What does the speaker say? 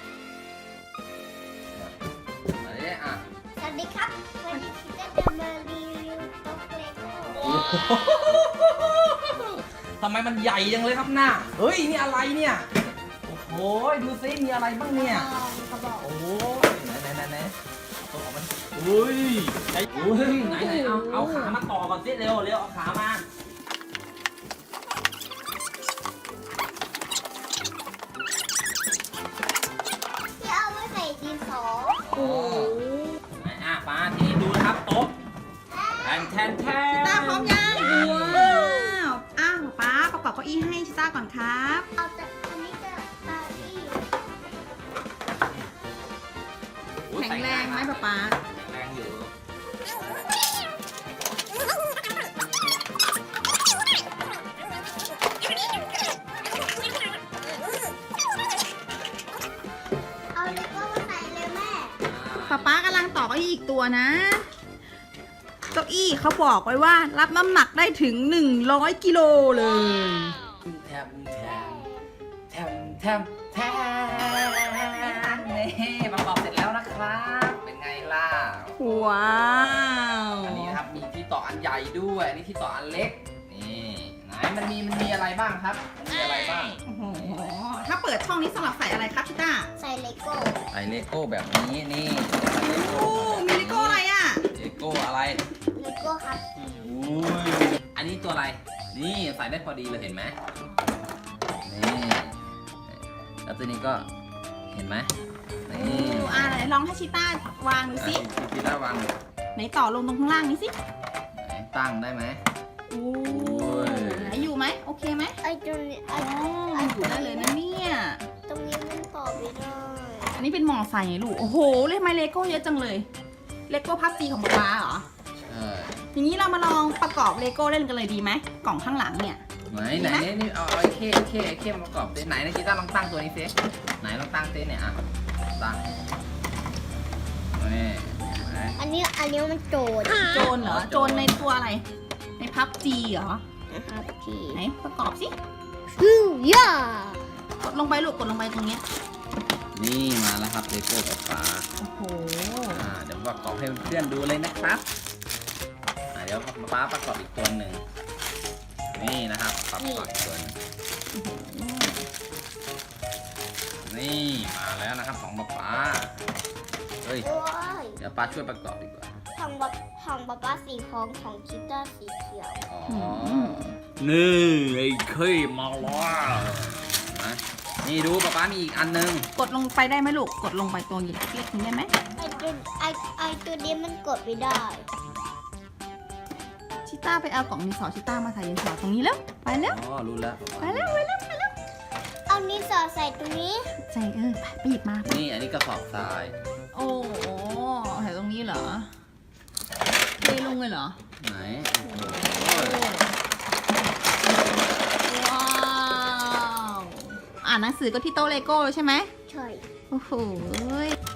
อันนี้อะสวัสดีครับ วันนี้คิดจะจะมารีวิวโต๊ะเลโก้ทำไมมันใหญ่จังเลยครับหน้า เฮ้ย นี่อะไรเนี่ย โอ้โหดูซิมีอะไรบ้างเนี่ย กระบอกโอ้ยไหนไหนไหนไหนเอาตัวออกมันอุ้ยไอ้อุ้ยไหนไหนเอาเอาขามาต่อก่อนสิเร็วเร็วเอาขามาที่เอาไว้ใส่ดินสอโอ้ไหนอะป้าทีนี้ดูนะครับโต๊ะแทนแทนแทนต้าพร้อมยังว้าวอ้าวป๊าประกอบเก้าอี้ให้ชิต้าก่อนครับ เอาจาก ป๊าป๊าแข็งแรงอยู่เอาเลโก้มาใส่เลยแม่ป๊าป๊ากำลังต่อเก้าอี้อีกตัวนะเก้าอี้เขาบอกไว้ว่า รับน้ำหนักได้ถึง 100 กิโลเลย แทมแทมแทมแทมแทมนี่ประกอบเสร็จแล้วนะครับเป็นไงล่ะ ว้าว อันนี้นะครับมีที่ต่ออันใหญ่ด้วยอันนี้ที่ต่ออันเล็กนี่ไหนมันมีมันมีอะไรบ้างครับมันมีอะไรบ้างโอ้โห ถ้าเปิดช่องนี้สำหรับใส่อะไรครับชิต้าใส่เลโก้ใส่เลโก้แบบนี้นี่ใส่เลโก้โอ้มีเลโก้อะไรอะ เลโก้อะไรเลโก้ครับอุ้ยอันนี้ตัวอะไรนี่ใส่ได้พอดีเลยเห็นไหมนี่แล้วตัวนี้ก็เห็นไหมนี่ ดูอ่าไหนลองให้ชิต้าวางดูสิอะทีละวางไหนต่อลงตรงข้างล่างนี้สิไหนตั้งได้ไหม โอ้ย ไหนอยู่ไหมโอเคไหมไอ้ตรงนี้ไอ้อ๋ออยู่ได้เลยนะเนี่ยตรงนี้มันต่อไม่ได้อันนี้เป็นหมอใส่ไงลูกโอ้โหเล่นไมเลโก้เยอะจังเลยเลโก้พับจีของป๊าป๊าเหรอใช่อย่างนี้เรามาลองประกอบเลโก้เล่นกันเลยดีไหมกล่องข้างหลังเนี่ยไหนไหนนี่นี่เอาเอาไอ้เข้ไอ้เข้ไอ้เข้มาประกอบสิไหนนะกีตาร์ลองตั้งตัวนี้สิไหนลองตั้งสิเนี่ยอะ ตั้งนี่ไหนอันนี้อันนี้มันโจดโจนเหรอ โจนในตัวอะไร ในพับจีเหรอ นะครับพี่ไหนประกอบสิ ฮู้ย่ากดลงไปลูก กดลงไปตรงเนี้ย นี่มาแล้วครับเลโก้กับฟ้าโอ้โห อ่าเดี๋ยวประกอบให้เพื่อนๆดูเลยนะครับอ่าเดี๋ยวฟ้าประกอบอีกตัวหนึ่งนี่นะครับประกอบอีกตัวหนึงนี่มาแล้วนะครับของป๊าป๊า เฮ้ย โอ้ยเดี๋ยวป้าช่วยประกอบดีกว่า ของบ๊อบของบ๊อบป้าสีทองของชิต้าสีเขียว อ๋อมนี่ไอ้เคยมาแล้วนะนี่ดูป๊าป๊ามีอีกอันหนึง กดลงไปได้ไหมลูก กดลงไปตัวเล็กๆนี้ได้ไหมไอตัวไอไอตัวนี้มันกดไม่ได้ ชิต้าไปเอากล่องดินสอชิต้ามาใส่ดินสอตรงนี้แล้ว ไปแล้ว อ๋อ รู้แล้วป๊าไปป๊าแล้วไปแล้วไปแล้ว เอานี้สอดใส่ตรงนี้ ใส่เออไปไปหยิบมา นี่อันนี้กระสอบทรายโอ้โหใส่ตรงนี้เหรอเทลงเลยเหรอ ไหนโอ้โหว้าวอ่านหนังสือก็ที่โต๊ะเลโก้เลยใช่ไหมใช่ โอ้โห